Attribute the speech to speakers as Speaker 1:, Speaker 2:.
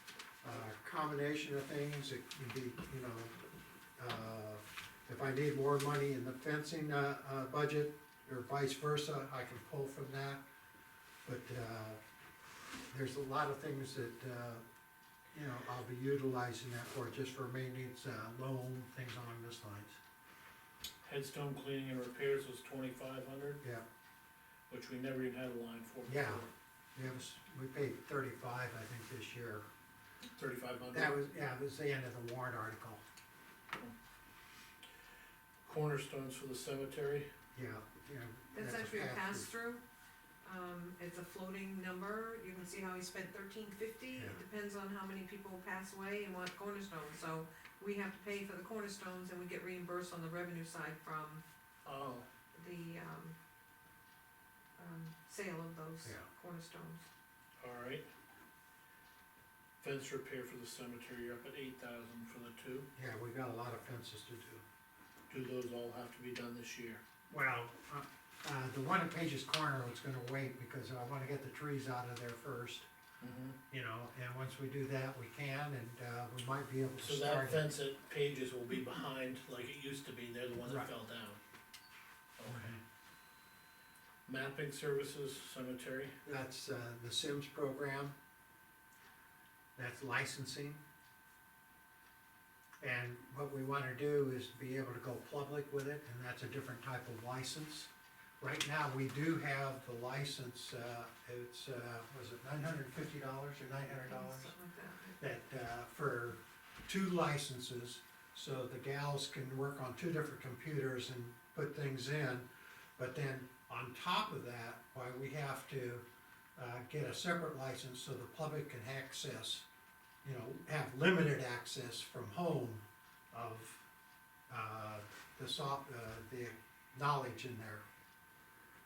Speaker 1: a combination of things, it would be, you know, uh, if I need more money in the fencing, uh, uh, budget, or vice versa, I can pull from that. But, uh, there's a lot of things that, uh, you know, I'll be utilizing that for, just for maintenance, uh, loan, things along those lines,
Speaker 2: Headstone cleaning and repairs was twenty-five hundred,
Speaker 1: yeah.
Speaker 2: which we never even had a line for before.
Speaker 1: Yeah. We have, s- we paid thirty-five, I think, this year,
Speaker 2: Thirty-five hundred.
Speaker 1: that was, yeah, it was the end of the warrant article,
Speaker 2: Cornerstones for the cemetery,
Speaker 1: yeah, yeah.
Speaker 3: That's
Speaker 1: a
Speaker 3: actually a
Speaker 1: pass-through.
Speaker 3: pass-through, um, it's a floating number, you can see how he spent thirteen fifty, it
Speaker 1: Yeah.
Speaker 3: depends on how many people pass away and want cornerstones, so we have to pay for the cornerstones and we get reimbursed on the revenue side from
Speaker 2: oh,
Speaker 3: the, um, um, sale of those
Speaker 1: Yeah.
Speaker 3: cornerstones.
Speaker 2: alright. Fence repair for the cemetery, you're up at eight thousand for the two,
Speaker 1: Yeah, we got a lot of fences to do.
Speaker 2: do those all have to be done this year?
Speaker 1: Well. Uh, the one at Page's Corner, it's gonna wait because I wanna get the trees out of there first, you know, and once we do that, we can and, uh, we might be able to
Speaker 2: So that
Speaker 1: start it.
Speaker 2: fence at Pages will be behind like it used to be, they're the ones that
Speaker 1: Right.
Speaker 2: fell down. Okay. Mapping services, cemetery,
Speaker 1: That's, uh, the Sims program. That's licensing. And what we wanna do is be able to go public with it, and that's a different type of license. Right now, we do have the license, uh, it's, uh, was it nine hundred and fifty dollars or nine hundred dollars?
Speaker 3: Something like that.
Speaker 1: that, uh, for two licenses, so the gals can work on two different computers and put things in. But then on top of that, why we have to, uh, get a separate license so the public can access, you know, have limited access from home of, uh, the soft, uh, the knowledge in there.